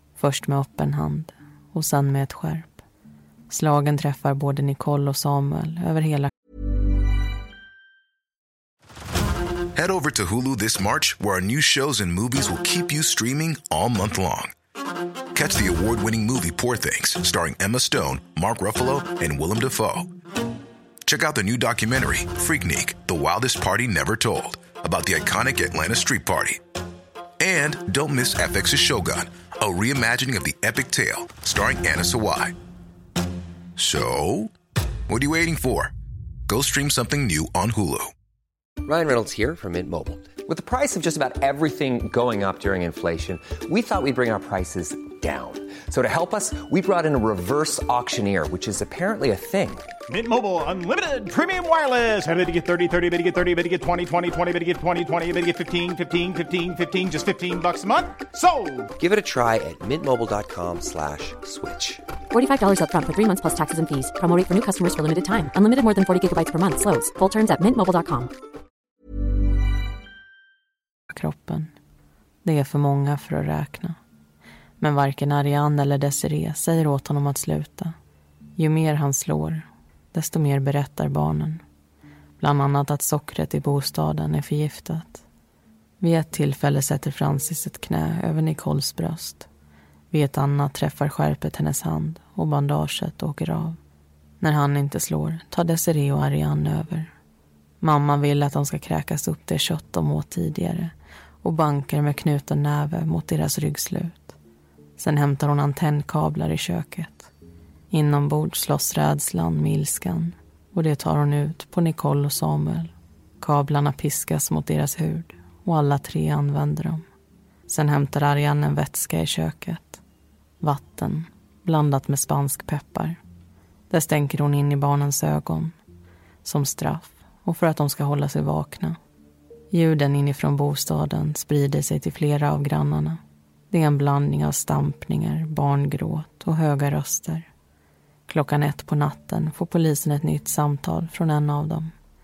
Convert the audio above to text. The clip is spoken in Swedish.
Först med öppen hand och sen med ett skärp. Slagen träffar både Nicole och Samuel över hela Head over to Hulu this March, where our new shows and movies will keep you streaming all month long. Catch the award winning movie Poor Things, starring Emma Stone, Mark Ruffalo, and Willem Dafoe. Check out the new documentary, Freaknik The Wildest Party Never Told, about the iconic Atlanta Street Party. And don't miss FX's Shogun, a reimagining of the epic tale starring Anna Sawai. So, what are you waiting for? Go stream something new on Hulu. Ryan Reynolds here from Mint Mobile. With the price of just about everything going up during inflation, we thought we'd bring our prices down. So to help us, we brought in a reverse auctioneer, which is apparently a thing. Mint Mobile unlimited premium wireless. Ready to get 30, 30, bit to get 30, bit to get 20, 20, 20, bit to get 20, 20, bit to get 15, 15, 15, 15 just 15 bucks a month. So, Give it a try at mintmobile.com slash switch. $45 upfront for three months plus taxes and fees. Promo rate for new customers for limited time. Unlimited more than 40 gigabytes per month. Slows. Full terms at mintmobile.com. kroppen. Det är för många för att räkna. Men varken Ariane eller Desiree säger åt honom att sluta. Ju mer han slår, desto mer berättar barnen. Bland annat att sockret i bostaden är förgiftat. Vid ett tillfälle sätter Francis ett knä över Nicoles bröst. Vid ett annat träffar skärpet hennes hand och bandaget åker av. När han inte slår tar Desiree och Ariane över. Mamma vill att de ska kräkas upp det kött de åt tidigare och bankar med knuten näve mot deras ryggslut. Sen hämtar hon antennkablar i köket. Inombords slåss rädslan med ilskan och det tar hon ut på Nicole och Samuel. Kablarna piskas mot deras hud och alla tre använder dem. Sen hämtar Arjan en vätska i köket. Vatten. blandat med spansk peppar. Det stänker hon in i barnens ögon som straff och för att de ska hålla sig vakna. Ljuden inifrån bostaden sprider sig till flera av grannarna. Det är en blandning av stampningar, barngråt och höga röster. Klockan ett på natten får polisen ett nytt samtal från en av dem.